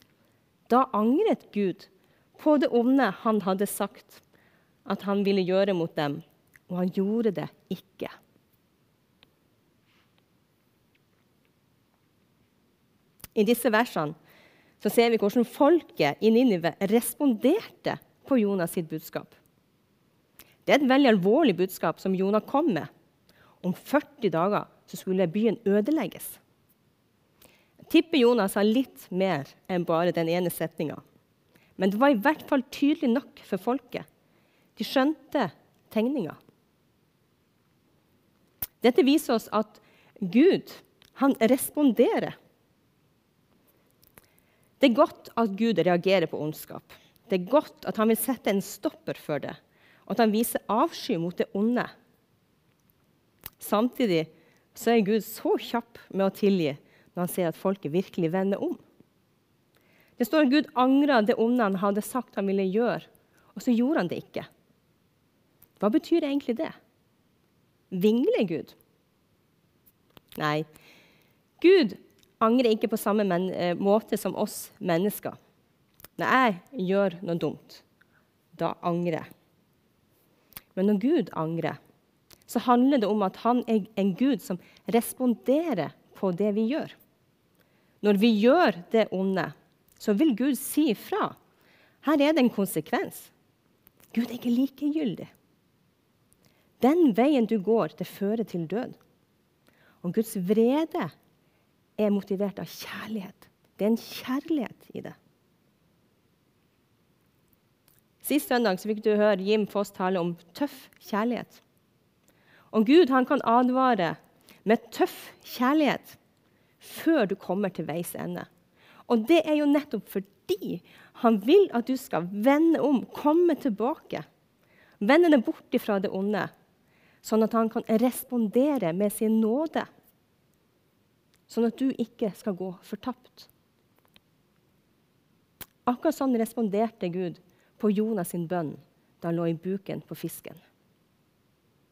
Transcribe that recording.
Da angret Gud på det onde han hadde sagt at han ville gjøre mot dem, og han gjorde det ikke. I disse versene så ser vi hvordan folket i Ninive responderte på Jonas sitt budskap. Det er et veldig alvorlig budskap som Jonah kom med. Om 40 dager så skulle byen ødelegges. Jeg tipper Jonas sa litt mer enn bare den ene setninga. Men det var i hvert fall tydelig nok for folket. De skjønte tegninga. Dette viser oss at Gud han responderer det er godt at Gud reagerer på ondskap. Det er godt at han vil sette en stopper for det, og at han viser avsky mot det onde. Samtidig så er Gud så kjapp med å tilgi når han ser at folket virkelig vender om. Det står at Gud angra det onde han hadde sagt han ville gjøre, og så gjorde han det ikke. Hva betyr egentlig det? Vingler Gud? Nei. Gud angrer ikke på samme eh, måte som oss mennesker. Når jeg gjør noe dumt, da angrer jeg. Men når Gud angrer, så handler det om at han er en Gud som responderer på det vi gjør. Når vi gjør det onde, så vil Gud si ifra. Her er det en konsekvens. Gud er ikke likegyldig. Den veien du går, det fører til død. Og Guds vrede er motivert av kjærlighet. Det er en kjærlighet i det. Sist søndag fikk du høre Jim Foss tale om tøff kjærlighet. Og Gud kan advare med tøff kjærlighet før du kommer til veis ende. Og det er jo nettopp fordi han vil at du skal vende om, komme tilbake. Vende deg bort fra det onde, sånn at han kan respondere med sin nåde. Sånn at du ikke skal gå fortapt. Akkurat sånn responderte Gud på Jonas sin bønn da han lå i buken på fisken.